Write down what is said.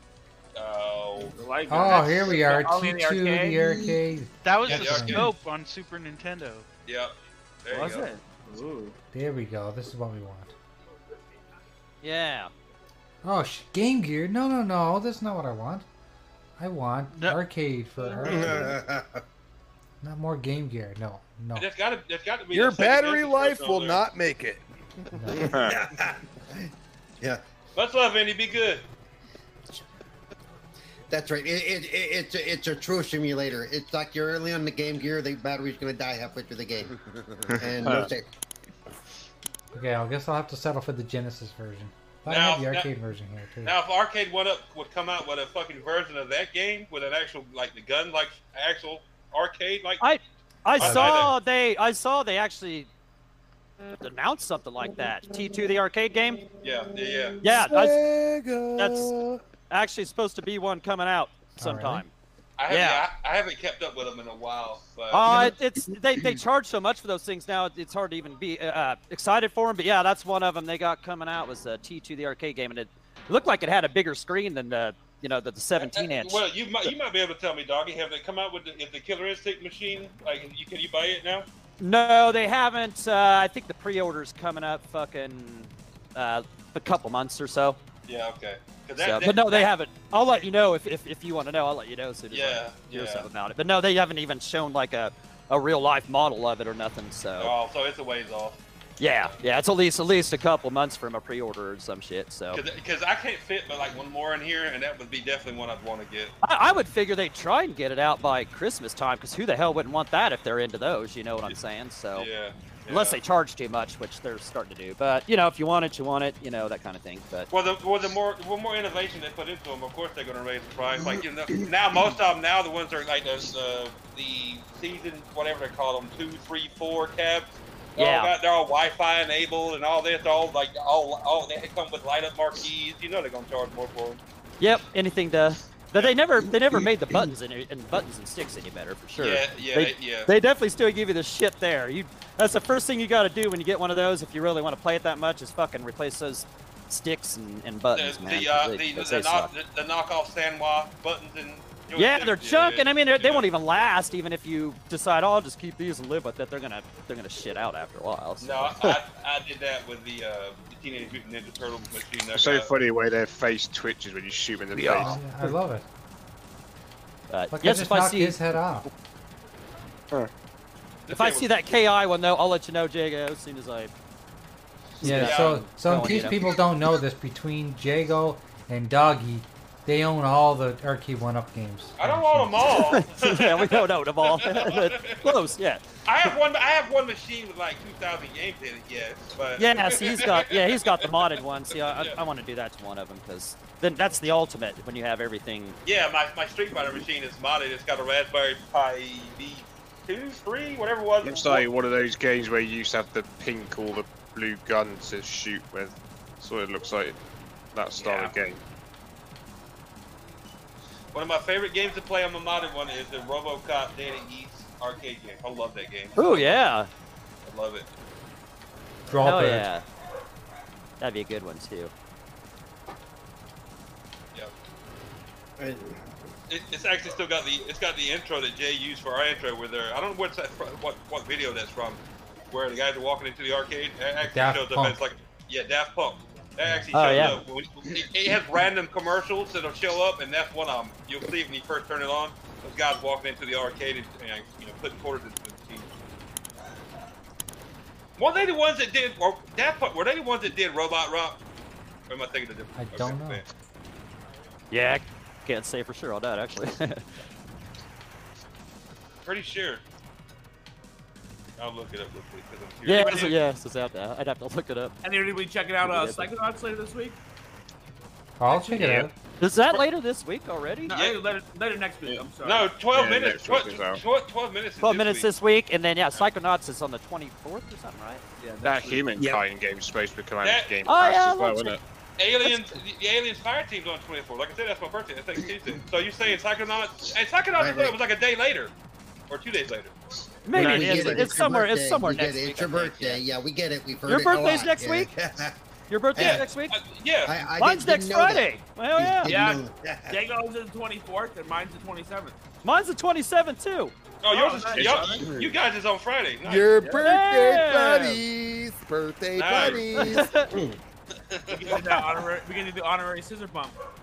Oh, Like, Oh, here we are. All in T the two arcade? the arcade. That was Yeah, the they are good. scope on Super Nintendo. yep. There you Was go. it? Ooh. There we go. This is what we want. Yeah. Oh, sh- Game Gear? No, no, no. That's not what I want. I want No. arcade for arcade. not more Game Gear. No, no. That's gotta, that's gotta be Your that second battery Andy life person will over there. not make it. no. yeah. Much love, Andy. Be good. That's right. It, it, it, it's a, it's a true simulator. It's like you're early on the Game Gear. The battery's gonna die halfway through the game, and no save. Okay, I guess I'll have to settle for the Genesis version. But I Now- have the now- arcade version here too. Now, if Arcade One Up would come out with a fucking version of that game with an actual, like the gun, like actual arcade, like I- I buy saw they I saw they actually announced something like that. T2 the arcade game. yeah, yeah, yeah. Yeah, that's Sega. actually supposed to be one coming out really? sometime. I haven't, Yeah. I, I haven't kept up with them in a while, but Uh, it- it's they, they charge so much for those things now. it- It's hard to even be uh, excited for them. But yeah, that's one of them they got coming out was the T2 the arcade game, and it looked like it had a bigger screen than the you know the, the 17 inch. Well, you might you might be able to tell me, doggy. Have they come out with the, if the Killer Instinct machine? Like, you can you buy it now? No, they haven't. Uh, I think the pre-order's coming up fucking uh, a couple months or so. Yeah, okay. 'Cause that- So, that- but no, they haven't. I'll let you know if, if, if you want to know. I'll let you know as soon as Yeah, I hear yeah. something about it. But no, they haven't even shown like a, a real life model of it or nothing. So Oh, so it's a ways off. yeah, yeah, it's at least at least a couple months from a pre-order or some shit. So Because I can't fit but like one more in here, and that would be definitely one I'd want to get. I, I would figure they'd try and get it out by Christmas time because who the hell wouldn't want that if they're into those? You know what I'm saying? So Yeah. yeah. unless they charge too much, which they're starting to do. But you know, if you want it, you want it. You know that kind of thing. But Well, the, well, the more well, more innovation they put into them, of course they're going to raise the price. Like you know, now most of them now the ones that are like those uh, the season whatever they call them two, three, four cabs. They're Yeah. all, got, they're all Wi-Fi enabled and all this. All like all all they come with light up marquees. You know they're going to charge more for them. Yep, anything to. But they never they never made the buttons any, and buttons and sticks any better for sure. Yeah, yeah, They- yeah. They definitely still give you the shit there. You that's the first thing you got to do when you get one of those if you really want to play it that much is fucking replace those sticks and, and buttons, the man. the, 'cause uh, they- the, the, 'cause they knock, suck. the, the knockoff Sanwa buttons and yeah, they're joysticks. junk, and I mean they're- they yeah. won't even last even if you decide oh, I'll just keep these and live with it. They're gonna they're gonna shit out after a while. so. No, I, I did that with the, uh, the Teenage Mutant Ninja Turtle machine. that It's so got- funny the way their face twitches when you shoot 'em in the Yeah. face. Yeah, I love it. But Look, I yes, just if I knocked see his head off. if I thing see was- that KI one though, I'll let you know, Jago, as soon as I. Yeah, Yeah, so so in no, case you know. people don't know this, between Jago and Doggy, they own all the arcade one up games. I don't want them all. yeah, we don't know them all, but close. Yeah. I have one. I have one machine with like 2,000 games in it. Yes, but Yeah, so he's got yeah he's got the modded one. See, I, Yeah. I, I want to do that to one of them because then that's the ultimate when you have everything. yeah, my, my Street Fighter machine is modded. It's got a Raspberry Pi V two, three, whatever it was. It's like one of those games where you used to have the pink or the blue gun to shoot with. That's what it looks like. That style of game. One of my favorite games to play on my modded one is the RoboCop Data East arcade game. I love that game. Oh yeah, I love it. Draw oh bird. yeah, that'd be a good one too. I- it. It's actually still got the it's got the intro that Jay used for our intro. Where they're I don't know what's that from, what what video that's from, where the guys are walking into the arcade. It actually Daft shows up. Punk. It's like yeah, Daft Punk. That actually Oh, shows yeah. up. When- It, it has random commercials that'll show up, and that's one of them. You'll see it when you first turn it on. Those guys walking into the arcade and, and you know putting quarters into the machine. Were they the ones that did or Daft Punk? Were they the ones that did Robot Rock? Or am I thinking of the I different? don't okay, know. man. Yeah, I can't say for sure on that actually. Pretty sure. I'll look it up real quick because I'm yeah, curious. so, yeah, so it's out there. I'd have to look it up. Anybody be checking out uh, Psychonauts later this week? I'll check it out. Is that later this week already? No, Yeah. later, later next week. I'm sorry. No, 12 Yeah, minutes. next week 12, is out. 12 12 minutes. is Twelve this minutes week. this week, and then yeah, Psychonauts is on the twenty fourth or something, right? Yeah, next That week. humankind game's supposed to be coming out That- of Game Oh, Pass yeah, as well, that's isn't it? Aliens, the, the Aliens Fire Team's on 24. Like I said, that's my birthday. That's next Tuesday. So you're saying Psychonauts. And Psychonauts I Right, thought it right. was like a day later. Or two days later. Maybe we it get is. it, It's your somewhere. birthday, It's somewhere we get next it, week. It's your I think, birthday. Yeah. we get it. We've heard Your it a birthday's lot, next yeah. week? yeah. Your birthday's Yeah. next week. Yeah. I, I Mine's didn't next know that. Friday. Well, yeah. Didn't Yeah. know that. Django's is the 24th and mine's the 27th. Mine's the 27th too. oh, yours is. nice. y'all, you guys is on Friday. Nice. Your birthday Yeah. buddies, birthday Nice. buddies. We can do that honorary, we can do the honorary scissor pump.